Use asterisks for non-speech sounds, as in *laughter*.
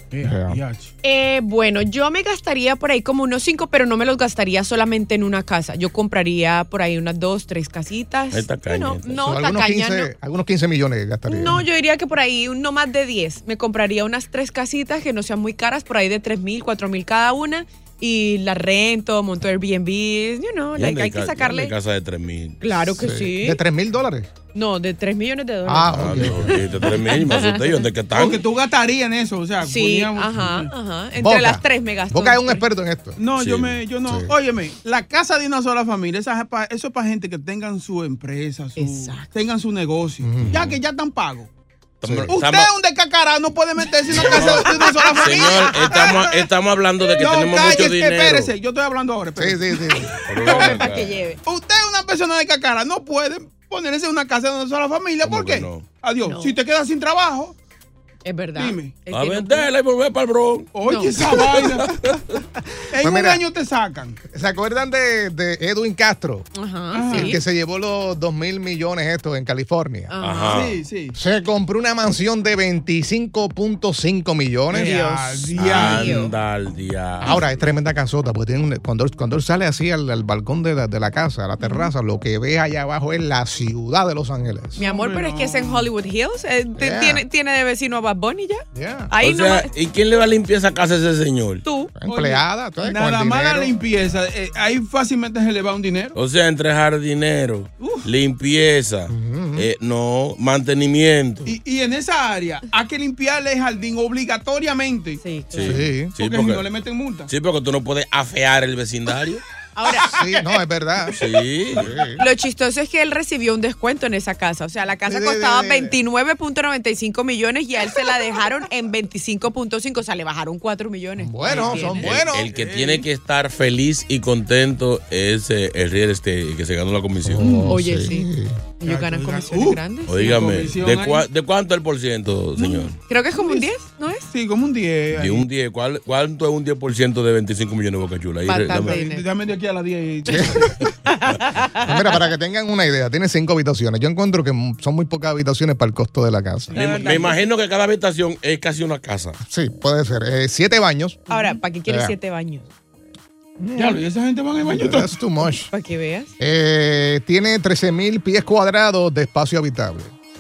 eh, a diache. Eh, bueno, yo me gastaría por ahí como unos cinco, pero no me los gastaría solamente en una casa. Yo compraría por ahí unas dos, tres casitas. Es tacaña, Bueno, entonces. no, So, algunos, tacaña 15, algunos 15 millones no. gastaría. No, yo diría que por ahí un- no más de diez. Me compraría unas tres casitas que no sean muy caras, por ahí de tres mil, cuatro mil cada una. y la rento, monto Airbnb, you know, Ya anda like, hay en que ca- ya anda en sacarle. casa de 3 mil. Claro que sí. ¿De 3 mil dólares? No, de 3 millones de dólares. Ah, Ah, ok. no, de 3 mil, me asusté. ¿y ¿Dónde que están? Porque tú gastarías en eso, o sea, sí, poníamos- ajá, ajá. Entre Boca. las tres me gasto. Boca es un experto en esto. No, Sí, yo me, yo no. sí. Óyeme, la casa de una sola familia, esa es pa- eso es para gente que tengan su empresa, su- Exacto. tengan su negocio, ya que ya están pagos. Estamos- Usted estamos- es un descacarado, no puede meterse en una casa de una sola familia. Señor, estamos, estamos hablando de que no, tenemos mucho cállese, dinero. espérese, yo estoy hablando ahora. Sí, espérese. sí, sí. *laughs* Pero ven acá. para que lleve. Usted es una persona de cacara, no puede ponerse en una casa de una sola familia, ¿Cómo ¿por que qué? no? Adiós, No. si te quedas sin trabajo, Es verdad. Dime. Él A tiene un- venderla y volver para el Bronx. oye No. esa *laughs* vaina, Pues en un mira. año te sacan. ¿Se acuerdan de, de Edwin Castro? Ajá, El sí. Ah. que se llevó los 2 mil millones estos en California. Ajá. Ajá. Sí, sí. Se compró una mansión de 25.5 millones. Ya, Dios. Anda al diablo. Ahora es tremenda cansota, porque tiene un- cuando, él- cuando él sale así al, al balcón de la, de la casa, a la terraza, lo que ve allá abajo es la ciudad de Los Ángeles. Mi amor, pero es que es en Hollywood Hills. eh, te- Yeah. tiene, tiene de vecino a Bad Bunny ya. Yeah. Ahí o no sea, ¿y quién le va a limpiar esa casa a ese señor? tú. Empleada, tú sabes, con el Nada más la dinero. limpieza, eh, ahí fácilmente se le va un dinero. O sea, entre jardinero, limpieza, eh, no, mantenimiento. Y, y en esa área hay que limpiarle el jardín obligatoriamente. Sí. Sí, Sí. sí, porque, porque, si no le meten multa. sí, porque tú no puedes afear el vecindario. Ahora, Sí, no, es verdad. Sí. lo chistoso es que él recibió un descuento en esa casa. O sea, la casa Sí, sí, costaba sí, sí. 29.95 millones y a él se la dejaron en 25.5. O sea, le bajaron 4 millones. Bueno, Ahí son tiene. *laughs* buenos. El, el que tiene que estar feliz y contento es eh, el real estate que se ganó la comisión. Oye, sí. Ellos ganan tú digas, comisiones uh. grandes. Oígame, comisión ¿de, hay. cua- de cuánto es el por ciento, señor? Creo que es como un 10, ¿no es? Sí, como un 10. De ahí. un 10, ¿cuál- ¿cuánto es un 10% de 25 millones de Boca Chula? Ahí, Bastante. dame- dinero. Dame de aquí a las 10. Mira, para que tengan una idea, tiene cinco habitaciones. Yo encuentro que m- son muy pocas habitaciones para el costo de la casa. Me, me imagino que cada habitación es casi una casa. Sí, puede ser. Eh, siete baños. Ahora, ¿para qué quieres Yeah. 7 baños? Ya, y esa gente van al baño todo. That's too much. Para que veas. Eh, tiene 13.000 pies cuadrados de espacio habitable.